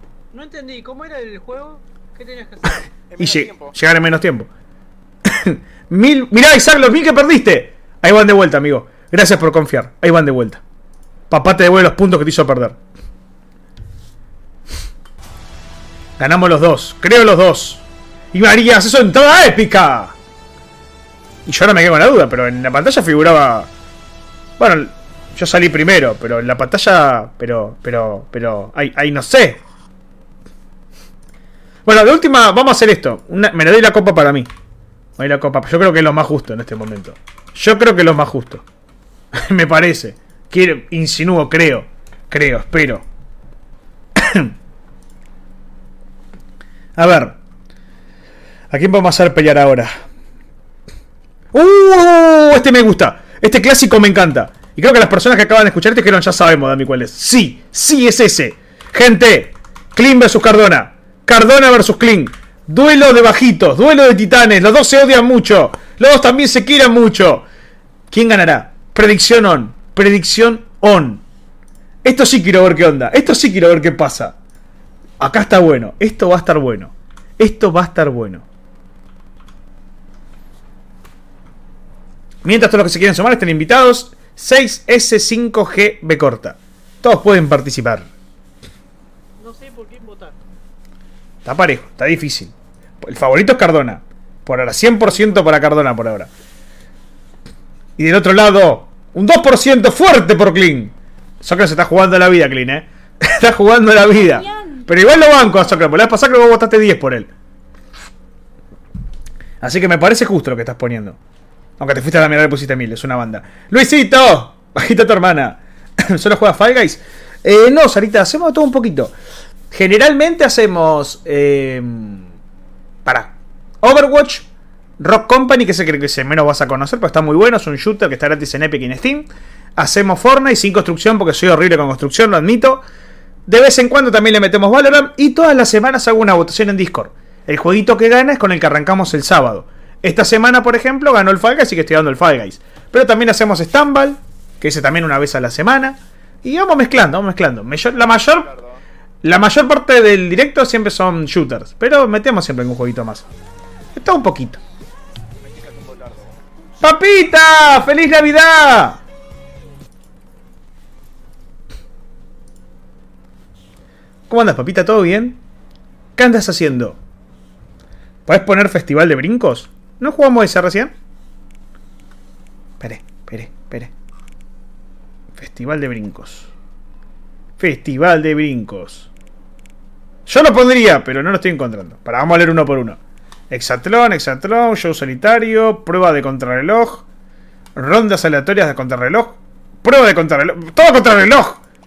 No entendí, ¿cómo era el juego? ¿Qué tenías que hacer? En Y menos lle- tiempo. llegar en menos tiempo. mil, mirá, Isaac, los mil que perdiste. Ahí van de vuelta, amigo. Gracias por confiar. Ahí van de vuelta. Papá te devuelve los puntos que te hizo perder. Ganamos los dos. Creo los dos. Y María, eso en toda épica. Y yo ahora me quedo con la duda, pero en la pantalla figuraba. Bueno, Yo salí primero, pero en la pantalla. Pero, pero, pero. Ahí, ahí no sé. Bueno, de última, vamos a hacer esto. Una- me le doy la copa para mí. Me doy la copa. Yo creo que es lo más justo en este momento. Yo creo que es lo más justo. me parece. Quiero, insinúo, creo. Creo, espero. a ver. ¿A quién vamos a hacer pelear ahora? ¡Uh! Este me gusta. Este clásico me encanta. Y creo que las personas que acaban de escuchar este dijeron ya sabemos, Dami, cuál es. Sí, sí es ese. Gente, Clean versus Cardona. Cardona versus Clean. Duelo de bajitos, duelo de titanes. Los dos se odian mucho. Los dos también se quieren mucho. ¿Quién ganará? Predicción on. Predicción on. Esto sí quiero ver qué onda. Esto sí quiero ver qué pasa. Acá está bueno. Esto va a estar bueno. Esto va a estar bueno. Mientras todos los que se quieren sumar estén invitados. 6S5GB corta. Todos pueden participar. No sé por quién votar. Está parejo, está difícil. El favorito es Cardona. Por ahora, 100% para Cardona por ahora. Y del otro lado, un 2% fuerte por Clean. Se está jugando la vida, Clean, ¿eh? está jugando la vida. Pero igual lo banco a Soccer. La vez pasada creo que vos votaste 10 por él. Así que me parece justo lo que estás poniendo. Aunque te fuiste a la mirada y pusiste mil, es una banda. ¡Luisito! Bajita tu hermana. ¿Solo juega Fall Guys? Eh, no, Sarita, hacemos todo un poquito. Generalmente hacemos. Eh, para. Overwatch, Rock Company, que es el que se menos vas a conocer, pero está muy bueno. Es un shooter que está gratis en Epic y en Steam. Hacemos Fortnite sin construcción, porque soy horrible con construcción, lo admito. De vez en cuando también le metemos Valorant. Y todas las semanas hago una votación en Discord. El jueguito que gana es con el que arrancamos el sábado. Esta semana, por ejemplo, ganó el Fall Guys, así que estoy dando el Fall Guys. Pero también hacemos Stumble, que ese también una vez a la semana. Y vamos mezclando, vamos mezclando. La mayor. La mayor parte del directo siempre son shooters, pero metemos siempre algún jueguito más. Está un poquito. ¡Papita! ¡Feliz Navidad! ¿Cómo andas, papita? ¿Todo bien? ¿Qué andas haciendo? ¿Puedes poner Festival de Brincos? ¿No jugamos ese recién? Espere, espere, espere. Festival de Brincos. Festival de Brincos. Yo lo pondría, pero no lo estoy encontrando. Para, vamos a leer uno por uno. Exatlón, Exatlón, show solitario, prueba de contrarreloj, rondas aleatorias de contrarreloj, prueba de contrarreloj, todo contrarreloj.